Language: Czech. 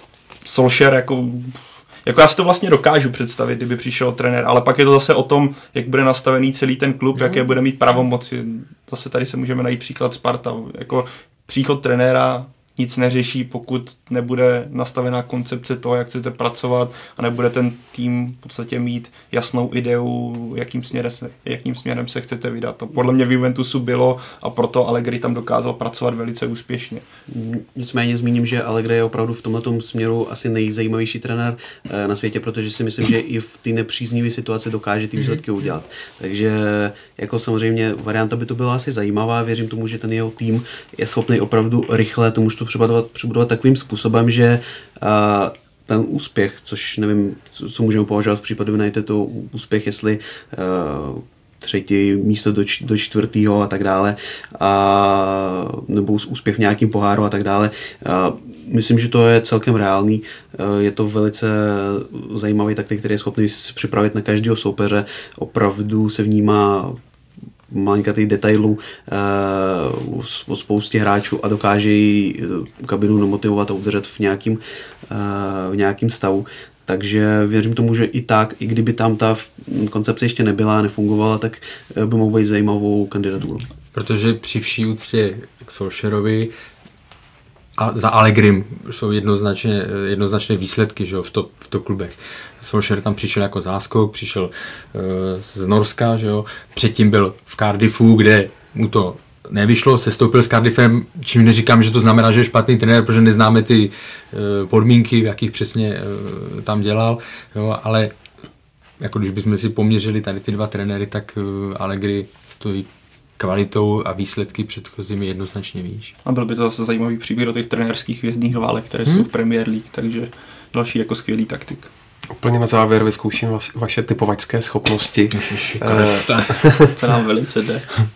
Solskjaer jako jako já si to vlastně dokážu představit, kdyby přišel trenér, ale pak je to zase o tom, jak bude nastavený celý ten klub, mm. jaké mhm. bude mít pravomoci. Zase tady se můžeme najít příklad Sparta. Jako příchod trenéra nic neřeší, pokud nebude nastavená koncepce toho, jak chcete pracovat a nebude ten tým v podstatě mít jasnou ideu, jakým směrem se, jakým směrem se chcete vydat. To podle mě v Juventusu bylo a proto Allegri tam dokázal pracovat velice úspěšně. Nicméně zmíním, že Allegri je opravdu v tomto směru asi nejzajímavější trenér eh, na světě, protože si myslím, že i v té nepříznivé situaci dokáže ty výsledky mhm. udělat. Takže jako samozřejmě varianta by to byla asi zajímavá, věřím tomu, že ten jeho tým je schopný opravdu rychle tomu to přebudovat, přebudovat takovým způsobem, že uh, ten úspěch, což nevím, co, co můžeme považovat v United, to úspěch, jestli uh, třetí místo do, do čtvrtého a tak dále, a, nebo úspěch v nějakým poháru a tak dále. A, myslím, že to je celkem reálný. Je to velice zajímavý taktik, který je schopný připravit na každého soupeře. Opravdu se vnímá malinkatých detailů uh, o spoustě hráčů a dokáže ji uh, kabinu namotivovat a udržet v nějakým, uh, v nějakým stavu. Takže věřím tomu, že i tak, i kdyby tam ta koncepce ještě nebyla, nefungovala, tak by mohl být zajímavou kandidaturu. Protože při vší úctě k Solšerovi a za Allegrim jsou jednoznačně, jednoznačné výsledky že jo, v, to, v to klubech. Solskjaer tam přišel jako záskok, přišel uh, z Norska, že jo. předtím byl v Cardiffu, kde mu to nevyšlo, se stoupil s Cardiffem, čím neříkám, že to znamená, že je špatný trenér, protože neznáme ty uh, podmínky, v jakých přesně uh, tam dělal, jo, ale jako když bychom si poměřili tady ty dva trenéry, tak uh, Allegri stojí kvalitou a výsledky předchozími jednoznačně výš. A byl by to zase zajímavý příběh do těch trenérských hvězdných válek, které hmm. jsou v Premier League, takže další jako skvělý taktik. Úplně na závěr vyzkouším vas, vaše typovačské schopnosti. to nám velice jde.